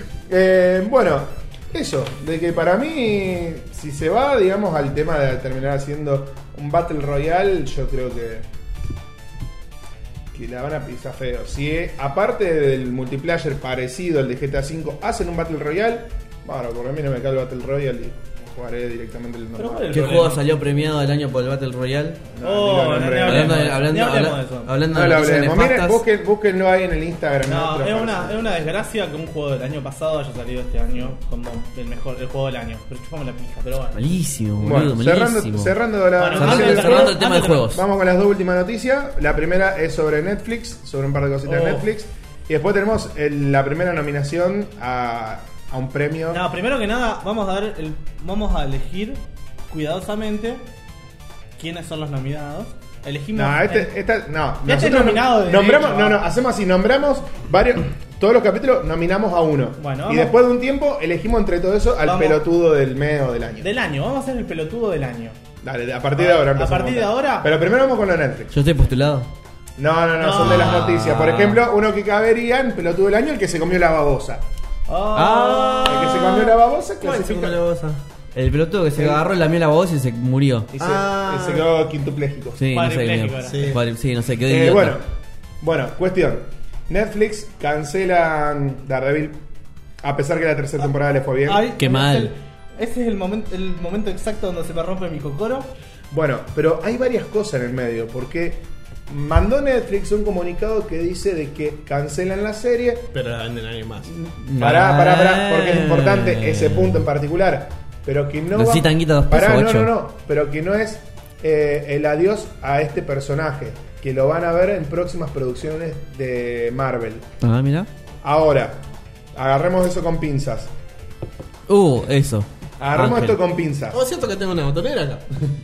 Eh, bueno, eso, de que para mí, si se va, digamos, al tema de terminar haciendo un Battle Royale, yo creo que. que la van a pisar feo. Si eh, aparte del multiplayer parecido al de GTA V, hacen un Battle Royale, bueno, porque a mí no me cae el Battle Royale y jugaré directamente el Pero normal. bueno, ¿Qué juego salió premiado del año por el Battle Royale? Oh, digo el nombre. no, Hablando de, Ni hablando, hablemos habla- de eso. hablando No de lo noticias hablemos. Miren, nefastas, busquen- búsquenlo ahí en el Instagram. No, otro es una, perfil. es una desgracia que un juego del año pasado haya salido este año como el mejor el juego del año. Pero chupame la pija, pero bueno. Malísimo, boludo, Bueno, cerrando, malísimo. cerrando la Bueno, noticia Cerrando- del antes- cerrando el antes tema de de- juegos. Vamos con las dos últimas noticias. La primera es sobre Netflix, sobre un par de cositas de Oh. Netflix. Y después tenemos el- la primera nominación a, a un premio. No, primero que nada, vamos a dar el, vamos a elegir cuidadosamente quiénes son los nominados. Elegimos No, este, eh, esta- no, Este es nom- nominado de nombramos, derecho, no, no, ah. hacemos así, nombramos varios, todos los capítulos nominamos a uno. Bueno, y vamos. después de un tiempo elegimos entre todo eso al Vamos. pelotudo del mes o del año. del año. Vamos a hacer el pelotudo del año. Dale, a partir de ahora A empezamos. partir de votar. ahora. Pero primero vamos con la Netflix. Yo estoy postulado. No, no, no, No. son de las noticias. Por ejemplo, uno que cabería en pelotudo del año, el que se comió la babosa. Ah. El que se comió la babosa, clasifica. El pelotudo que se agarró, lamió la voz y se murió. Y se, Ah. y se quedó quintupléjico. Sí, no sé qué Cuadripléjico mierda. era. Sí. Cuadri- sí, no sé qué Eh, idiota. bueno, bueno, cuestión. Netflix cancelan Daredevil. A pesar que la tercera temporada le fue bien. Ay, Qué es mal. el- ese es el momento, el momento exacto donde se me rompe mi cocoro. Bueno, pero hay varias cosas en el medio. Porque mandó Netflix un comunicado que dice de que cancelan la serie. Pero la venden a alguien más. Pará, pará, pará. Eh. Porque es importante ese punto en particular. Pero que no. Necesitan guita dos Pará, pesos, no, ocho. no, no. Pero que no es eh, el adiós a este personaje. Que lo van a ver en próximas producciones de Marvel. Ah, mira. Ahora, agarremos eso con pinzas. Uh, eso. Agarremos Ángel. esto con pinzas. Oh, es cierto que tengo una botonera acá.